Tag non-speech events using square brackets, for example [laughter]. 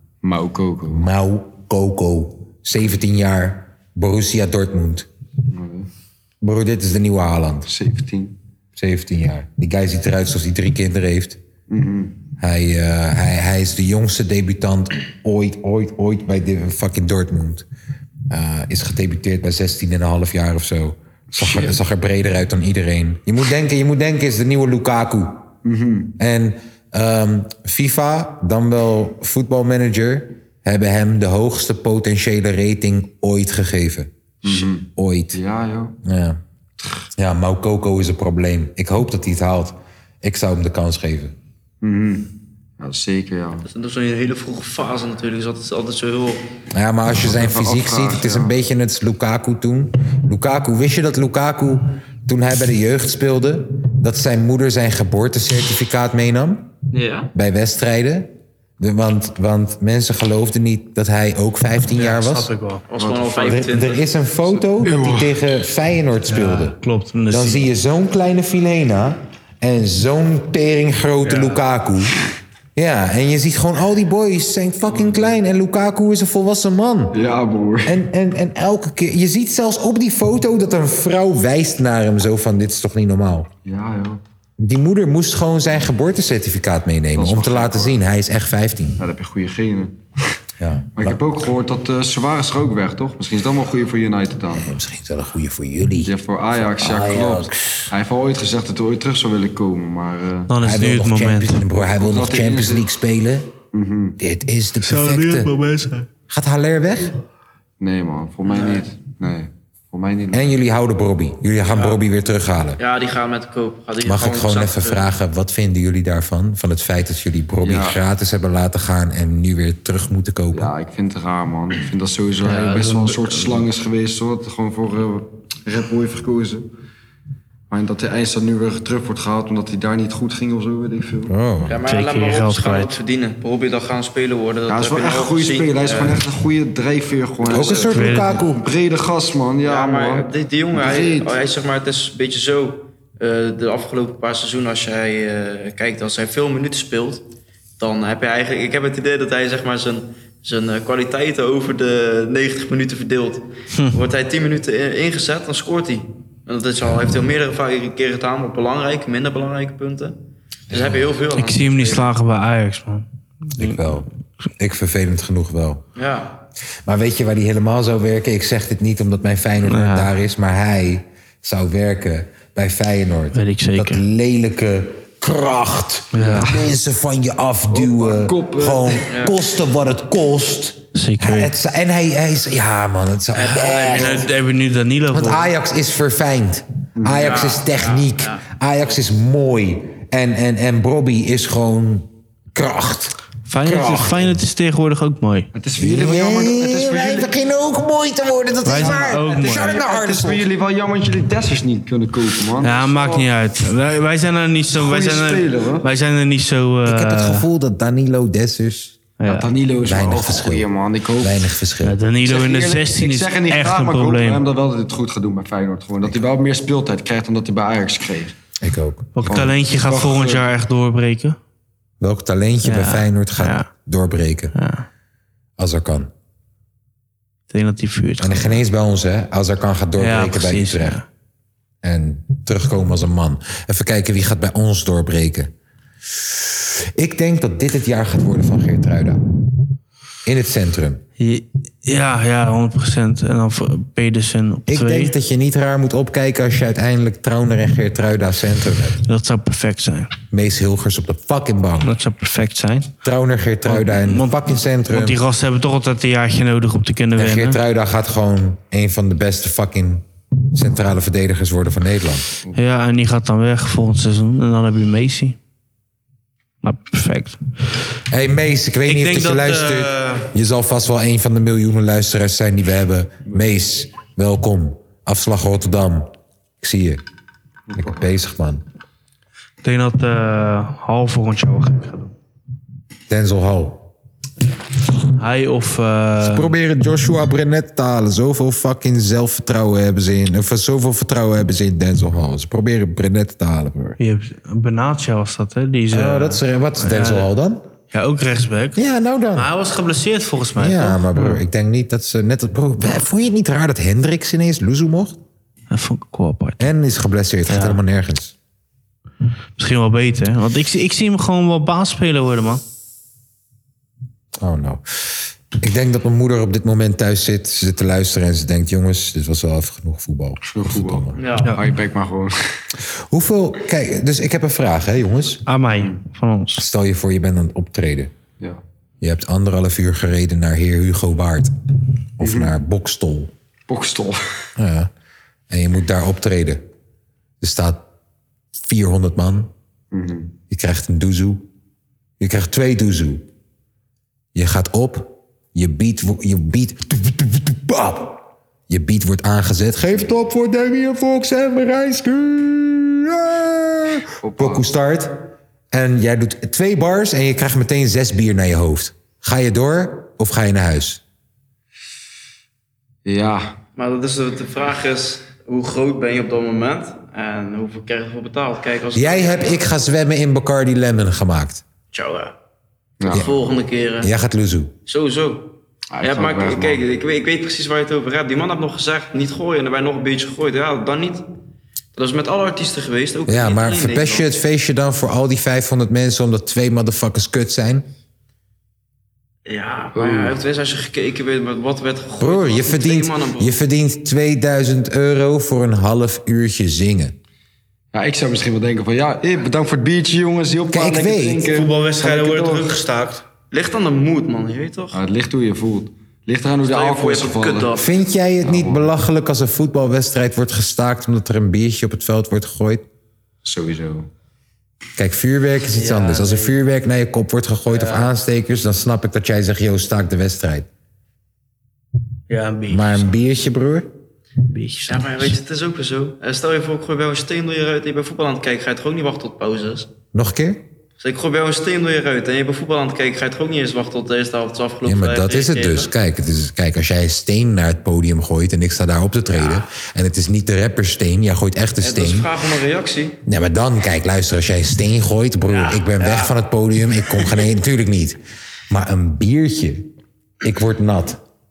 Maukoko. Maukoko. 17 jaar. Borussia Dortmund. Bro, dit is de nieuwe Haaland. 17. 17 jaar. Die guy ziet eruit alsof hij drie kinderen heeft. Mhm. Hij, eh, hij, hij is de jongste debutant ooit, ooit, ooit bij de fucking Dortmund. Eh, is gedebuteerd bij 16,5 jaar of zo. Zag er, zag er breder uit dan iedereen. Je moet denken, je moet denken, is de nieuwe Lukaku. Mhm. En ehm, FIFA, dan wel voetbalmanager, hebben hem de hoogste potentiële rating ooit gegeven. Ooit. Mhm. Ja, joh. Ja. ja, Maukoko is een probleem. Ik hoop dat hij het haalt. Ik zou hem de kans geven. Ja, zeker, ja. Dus Dat is een hele vroege fase natuurlijk, dus dat is altijd zo heel... Ja, maar als je zijn Even fysiek afvragen, ziet, het is ja. een beetje het Lukaku toen. Lukaku, wist je dat Lukaku, toen hij bij de jeugd speelde, dat zijn moeder zijn geboortecertificaat meenam? Ja. Bij wedstrijden? De- Want, want mensen geloofden niet dat hij ook 15 jaar was. snap ik wel. Was gewoon al Er- 25. Er is een foto dat hij tegen Feyenoord speelde. klopt. Dan, Dan zie- zie je zo'n kleine Filena en zo'n teringgrote Lukaku. Ja, en je ziet gewoon al die boys zijn fucking klein. En Lukaku is een volwassen man. Ja, broer. En, en, en elke keer... Je ziet zelfs op die foto dat een vrouw wijst naar hem zo van... Dit is toch niet normaal? Ja, joh. Die moeder moest gewoon zijn geboortecertificaat meenemen... om te laten zien, hij is echt 15. Ja, dat heb je goede genen. Ja. Maar ik heb ook gehoord dat eh Suarez is er ook weg, toch? Misschien is dat wel een goede voor United dan. misschien is dat een goede voor jullie. Ja, voor Ajax, ja, Ajax. klopt. Hij heeft al ooit gezegd dat hij ooit terug zou willen komen, maar... eh, Hij wil nog Champions, broer, hij wil nog Champions League spelen. Mhm. Dit is de perfecte. Gaat Haller weg? Nee, man. Voor mij niet. Nee. Voor mij niet. En jullie houden Bobby. Jullie gaan Bobby weer terughalen. Ja, die gaan met de koop. Gaat die Mag ik gewoon eh, even zakken. vragen, wat vinden jullie daarvan? Van het feit dat jullie Bobby Ja. gratis hebben laten gaan en nu weer terug moeten kopen? Ja, ik vind het raar, man. Ik vind dat sowieso Ja, hij dat best is wel een een- soort slang is geweest, hoor. Dat gewoon voor eh, Red Bull heeft gekozen. Maar dat de eindstand nu weer terug wordt gehaald omdat hij daar niet goed ging of zo, weet ik veel. Oh. Ja, maar laat maar op, ze gaan ook verdienen. Probeer dan gaan spelen worden. Dat Ja, hij is heb wel je echt nu een al goede gezien. speler. Hij is gewoon Eh, echt een goede drijfveer. Gewoon. Ook een soort Lukaku. Een brede gast, man. Ja, Ja, man. maar die, die jongen, hij, Breed. hij is zeg maar, het is een beetje zo. eh, de afgelopen paar seizoenen, als jij eh, kijkt, als hij veel minuten speelt, dan heb je eigenlijk. Ik heb het idee dat hij zeg maar, zijn, zijn eh, kwaliteiten over de 90 minuten verdeelt. Hm. Wordt hij 10 minuten in- ingezet, dan scoort hij. En dat is al, heeft hij al meerdere va- keren gedaan op belangrijke, minder belangrijke punten. Dus daar heb je heel veel aan. ik zie hem niet slagen bij Ajax, man. Ik wel. Ik vervelend genoeg wel. Ja. Maar weet je waar die helemaal zou werken? Ik zeg dit niet omdat mijn Feyenoord daar is, maar hij zou werken bij Feyenoord. Weet ik zeker. Dat lelijke kracht. Mensen van je afduwen. Gewoon eh. Ja. kosten wat het kost. Zeker. en hij, hij is... Ja man, het zou... Daar hebben we nu Danilo Want voor. Ajax is verfijnd. Ajax Ja, is techniek. Ajax is mooi. En, en, en Bobby is gewoon kracht. Feyenoord, is- Kracht. Feyenoord is tegenwoordig ook mooi. Het is Nee, wij beginnen ook mooi te worden. Dat Wij is zijn waar. ook mooi. Shout-out naar Het is Arneson. voor jullie wel jammer dat jullie Dessers niet kunnen kopen, man. Ja, maakt niet uit. Wij, wij zijn er niet zo... Wij Goeie zijn er, speler, hoor. wij zijn er niet zo... Ik heb het eh, gevoel dat Danilo Dessers... Ja, Danilo is weinig wel verschil. goeie, man. Ik hoop... Weinig verschil. Ik zeg Danilo je in de eerlijk, 16 ik is zeg het niet echt graag, een maar ik hoop voor probleem. hem dat wel dat hij het goed gaat doen bij Feyenoord. Gewoon. Dat hij wel meer speeltijd krijgt dan dat hij bij Ajax kreeg. Ik ook. Welk talentje gaat volgend eh, jaar echt doorbreken? Welk talentje Ja. bij Feyenoord gaat doorbreken. Als er kan. Ik denk dat die vuurt. En geen eens bij ons, hè. Als er kan gaat Ja, doorbreken bij precies, Utrecht. En terugkomen als een man. Even kijken wie gaat bij ons doorbreken. Ik denk dat dit het jaar gaat worden van Geertruida. In het centrum. Ja, ja, 100%. En dan voor Pedersen op Ik twee. denk dat je niet raar moet opkijken als je uiteindelijk Trauner en Geertruida centrum hebt. Dat zou perfect zijn. Mees Hilgers op de fucking bank. Dat zou perfect zijn. Trauner, Geertruida in het fucking centrum. Want die gasten hebben toch altijd een jaartje nodig om te kunnen en winnen. Geertruida gaat gewoon een van de beste fucking centrale verdedigers worden van Nederland. Ja, en die gaat dan weg volgend seizoen. En dan heb je Messi. Maar perfect. hey Mees, Dus ik weet Ik niet of denk dat je dat, luistert. eh, Je zal vast wel een van de miljoenen luisteraars zijn die we hebben. Mees, welkom. Afslag Rotterdam. Ik zie je. Ik ben bezig, man. Ik denk dat eh Hal volgend jaar wel gek gaat doen. Denzel Hal. Hij of... eh, Ze proberen Joshua Brenet te halen. Zoveel fucking zelfvertrouwen hebben ze in. Of eh, zoveel vertrouwen hebben ze in Denzel Hall. Ze proberen Brenet te halen, broer. Je hebt, Benatia was dat, hè? Die is, Oh, dat is er- wat is Denzel Hall dan? Ja, ook rechtsback. Ja, nou dan. Maar hij was geblesseerd volgens mij. Ja, toch? maar broer, ik denk niet dat ze net... Dat, broer, vond je het niet raar dat Hendricks ineens Luzu mocht? Dat vond ik wel apart. En is geblesseerd. Gaat helemaal nergens. Misschien wel beter. hè? Want ik, zie- ik zie hem gewoon wel baas spelen worden, man. Oh no. Ik denk dat mijn moeder op dit moment thuis zit. Ze zit te luisteren en ze denkt... jongens, dit was wel even genoeg voetbal. voetbal. Ja. Hou je bek maar gewoon. [laughs] Hoeveel... Kijk, dus ik heb een vraag, hè jongens. Aan mij, van ons. Stel je voor, je bent aan het optreden. Ja. Je hebt anderhalf uur gereden naar heer Hugo Waard. Of naar Bokstol. Bokstol. Ja. En je moet daar optreden. Er staat 400 man. Je krijgt een doezoe. Je krijgt twee doezoe. Je gaat op. Je beat... wo- Je beat... Bap! Je beat wordt aangezet. Geef het op voor Damien Fox en Marijnski. Ja! Mm, eh. Pokoe start. En jij doet twee bars en je krijgt meteen zes bier naar je hoofd. Ga je door of ga je naar huis? Ja. Maar dat is de, de vraag is, hoe groot ben je op dat moment? En hoeveel krijg je ervoor betaald? Kijk, als Jij hebt Ik ga zwemmen in Bacardi Lemon gemaakt. Ciao, hè. Ja. De volgende keren. Jij gaat loezoe. Sowieso. Ja, gaat maar weg, man. kijk, ik weet, ik weet precies waar je het over hebt. Die man had nog gezegd, niet gooien. En daarbij nog een beetje gegooid. Ja, dan niet. Dat is met alle artiesten geweest. Ook Ja, niet maar alleen verpest je Nederland. het feestje dan voor al die 500 mensen omdat twee motherfuckers kut zijn? Ja, maar ja, tenminste, als je gekeken bent met wat werd gegooid. Broer, was je het twee verdient, mannen, broer. je verdient 2000 euro voor een half uurtje zingen. Ja, ik zou misschien wel denken van ja, eh, bedankt voor het biertje jongens. Heel Kijk, ik weet. Voetbalwedstrijden worden teruggestaakt. Ligt aan de moed, man. Je weet toch? het ligt hoe je voelt. Ligt eraan hoe de Stel je alcohol voor, is je hebt een gevallen. Vind jij het niet belachelijk als een voetbalwedstrijd wordt gestaakt omdat er een biertje op het veld wordt gegooid? Sowieso. Kijk, vuurwerk is iets anders. Als er vuurwerk naar je kop wordt gegooid of aanstekers, dan snap ik dat jij zegt: yo, staak de wedstrijd. Ja, een beetje. Maar een biertje, broer? Ja, maar weet je, het is ook weer zo. Eh, Stel je voor, ik gooi bij een steen door je ruit en je bent voetbal aan het kijken. Ga je toch ook niet wachten tot pauzes? Nog een keer? Dus ik gooi bij een steen door je ruit en je bent voetbal aan het kijken. Ga je toch ook niet eens wachten tot de eerste helft is Ja, afgelopen. maar Eh, dat is het reageren? dus. Kijk, het is, kijk, als jij een steen naar het podium gooit en ik sta daar op te treden. En het is niet de rappersteen, jij gooit echt een Ja, dat is steen. vraag om een reactie. Nee, maar dan, kijk, luister, als jij een steen gooit, broer, ik ben weg van het podium, ik kom geen heen, natuurlijk niet. Maar een biertje, ik word nat.